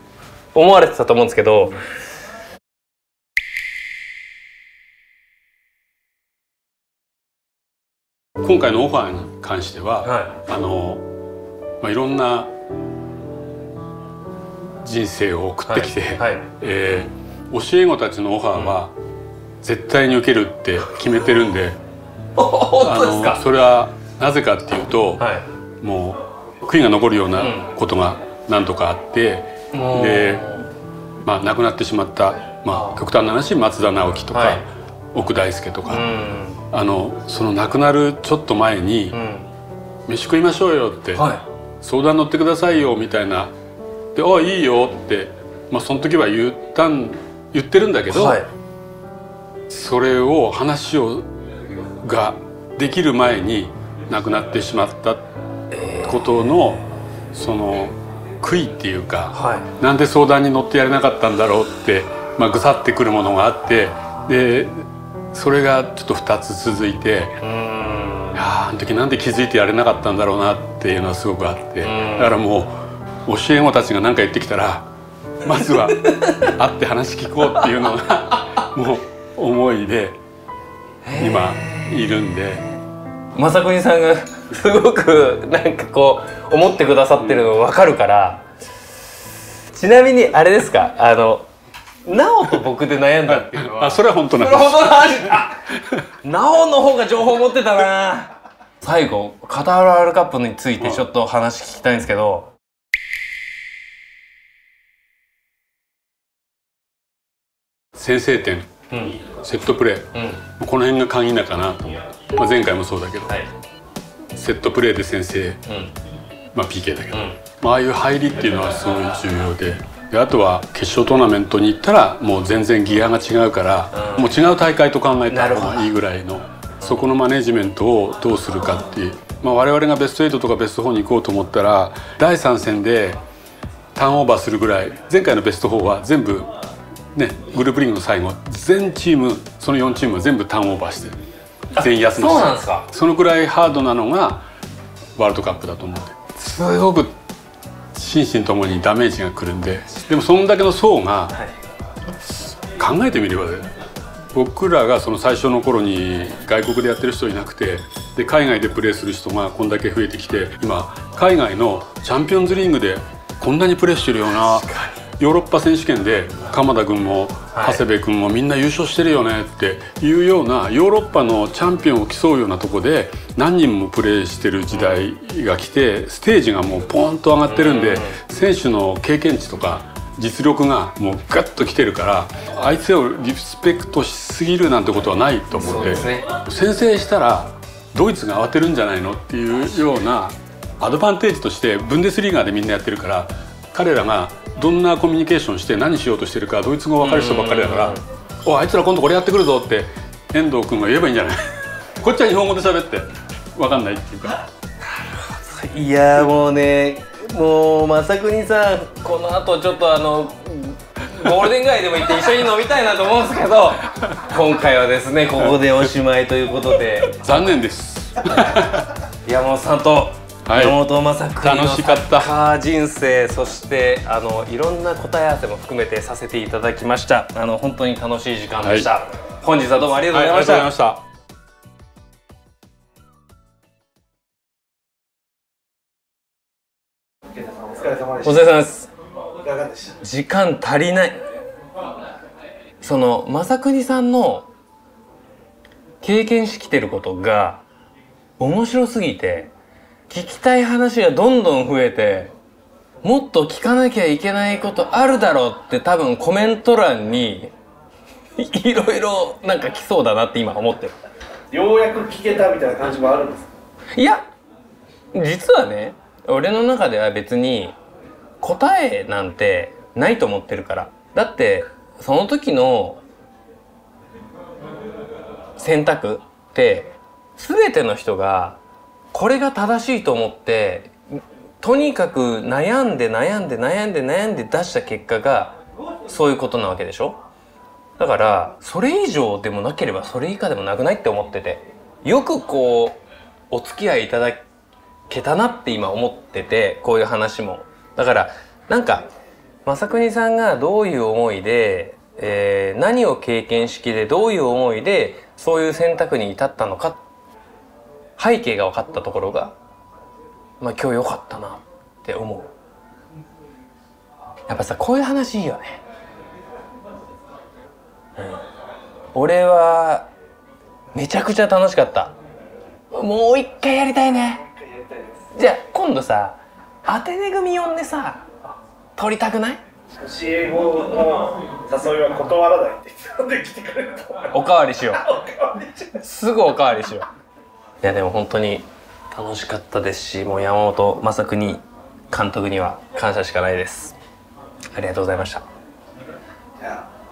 思われてたと思うんですけど。今回のオファーに関しては、はあの、まあ、いろんな人生を送ってきて、はい。はい。えー教え子たちのオファーは絶対に受けるって決めてるんで、本当ですか？それはなぜかっていうと、はい。もう悔いが残るようなことが何度かあってもうで、まあ、亡くなってしまった、まあ、極端な話松田直樹とか、はい。奥大輔とか、うん。あのその亡くなるちょっと前にうん「飯食いましょうよ」って、は相談乗ってくださいよみたいな「であいいよ」って、まあ、その時は言ったん言ってるんだけど、それを話をができる前に亡くなってしまったことのその悔いっていうか、はい。なんで相談に乗ってやれなかったんだろうって、まあ、ぐさってくるものがあってでそれがちょっと2つ続いて。うん。いやーあの時なんで気づいてやれなかったんだろうなっていうのはすごくあってん。だからもう教え子たちが何か言ってきたらまずは会って話聞こうっていうのがもう思いで今いるんで。正邦さんが すごくなんかこう思ってくださってるの分かるから。ちなみにあれですか？あのなおと僕で悩んだっていうのは。あそれは本当なんです。ななおの方が情報持ってたな。最後カタールワールドカップについてちょっと話聞きたいんですけど。先制点。うんセットプレーうん。この辺が鍵なかなと思って、まあ、前回もそうだけど、はい。セットプレーで先制、うん。まあ、PK だけど、うん。まあああいう入りっていうのはすごい重要で。であとは決勝トーナメントに行ったらもう全然ギアが違うから、うん。もう違う大会と考えた方がいいぐらいのそこのマネジメントをどうするかっていう、まあ、我々がベスト8とかベスト4に行こうと思ったら第3戦でターンオーバーするぐらい前回のベスト4は全部ねグループリーグの最後全チームその4チームは全部ターンオーバーしてる全員休んですか？そのくらいハードなのがワールドカップだと思って。すごく心身ともにダメージがくるんででもそんだけの層がはい考えてみればね僕らがその最初の頃に外国でやってる人いなくてで海外でプレーする人がこんだけ増えてきて今海外のチャンピオンズリーグでこんなにプレーしてるようなヨーロッパ選手権で鎌田君もはい長谷部君もみんな優勝してるよねっていうようなヨーロッパのチャンピオンを競うようなとこで何人もプレーしてる時代が来てステージがもうポンと上がってるんで選手の経験値とか実力がもうガッときてるから相手をリスペクトしすぎるなんてことはないと思って先制したらドイツが慌てるんじゃないのっていうようなアドバンテージとしてブンデスリーガーでみんなやってるから彼らがどんなコミュニケーションして何しようとしてるかドイツ語分かる人ばっかりだから「おいあいつら今度これやってくるぞ」って遠藤君が言えばいいんじゃない？こっちは日本語で喋って分かんないっていうか。いやーもうねもう正邦さんこの後ちょっとあのゴールデン街でも行って一緒に飲みたいなと思うんですけど 今回はですねここでおしまいということで。残念です。山本さんとはい。山本正邦の楽しかった。サッカー人生そしてあのいろんな答え合わせも含めてさせていただきました。あの本当に楽しい時間でした、本日はどうもありがとうございました、はいありがとうございました。お疲れ様でおし疲れ様です。時間足りない。その正邦さんの経験してきてることが面白すぎて聞きたい話がどんどん増えてもっと聞かなきゃいけないことあるだろうって多分コメント欄に いろいろなんか来そうだなって今思ってる。ようやく聞けたみたいな感じもあるんですか？いや実はね俺の中では別に答えなんてないと思ってるから。だってその時の選択って全ての人がこれが正しいと思ってとにかく悩んで悩んで悩んで悩んで出した結果がそういうことなわけでしょ？だからそれ以上でもなければそれ以下でもなくないって思っててよくこうお付き合いいただけたなって今思っててこういう話も。だからなんか正邦さんがどういう思いで、えー何を経験式でどういう思いでそういう選択に至ったのか背景が分かったところがまあ今日良かったなって思う。やっぱさこういう話いいよね。俺はめちゃくちゃ楽しかった。もう一回やりたいね。じゃあ今度さアテネ組呼んでさ取りたくない？教え子の誘いは断らないって言って来てくれると思う。おかわりしよう。すぐおかわりしよういやでも本当に楽しかったですしもう山本昌邦監督には感謝しかないです。ありがとうございました。